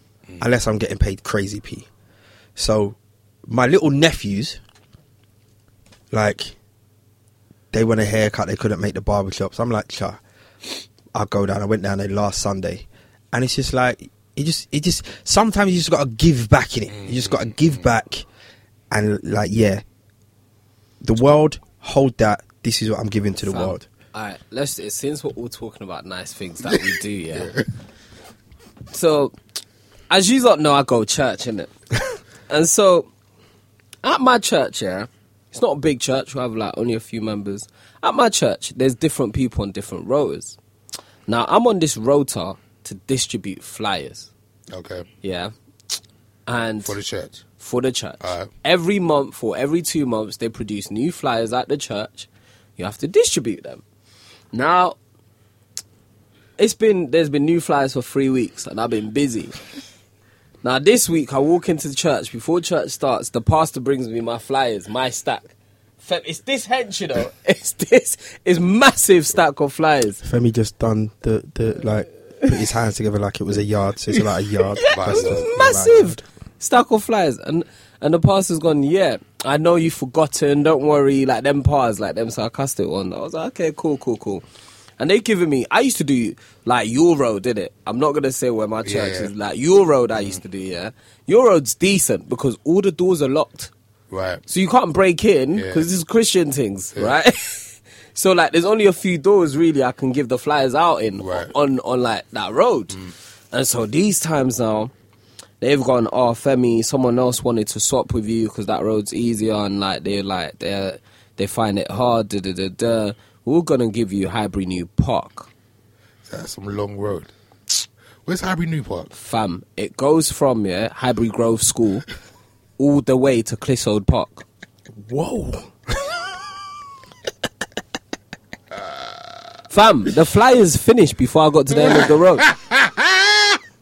Mm. unless I'm getting paid crazy p. So my little nephews, like, they want a haircut. They couldn't make the barbershops. I'm like, cha. I'll go down. I went down there last Sunday, and it's just like it just it just sometimes you just gotta give back in it. You just gotta Mm-hmm. give back, and like yeah, the world hold that. This is what I'm giving to the world. All right, let's. Since we're all talking about nice things that we do, yeah. so, as you lot know, I go church, innit? and so, at my church, yeah, it's not a big church. We have like only a few members. At my church, there's different people on different rotas. Now, I'm on this rota to distribute flyers, Okay, yeah, and for the church. for the church. Alright. Every month or every two months, they produce new flyers at the church. You have to distribute them. Now, it's been there's been new flyers for three weeks, and I've been busy. Now this week, I walk into the church before church starts. The pastor brings me my flyers, my stack. Fam, It's this hench, you know. It's this. It's massive stack of flyers. Femi just done the the like put his hands together like it was a yard. So it's like a yard. but It it's was massive stack of flyers and and the pastor's gone yeah i know you've forgotten don't worry like them pars like them sarcastic one i was like okay cool cool cool And they giving me. I used to do like your road, did it? I'm not gonna say where my church yeah. Mm. is. Like your road, I used to do. Yeah, your road's decent because all the doors are locked. Right. So you can't break in Yeah. because this is Christian things, Yeah. right? so like, there's only a few doors really I can give the flyers out in Right. Mm. on on like that road. And so these times now, they've gone, oh Femi, someone else wanted to swap with you because that road's easier, and like they're like they are they find it hard. Da, da, da, da. We're gonna give you Highbury New Park, That's some long road. Where's Highbury New Park? fam. It goes from yeah Highbury Grove School all the way to Clissold Park. Whoa. Fam, the flyers finished before I got to the end of the road. How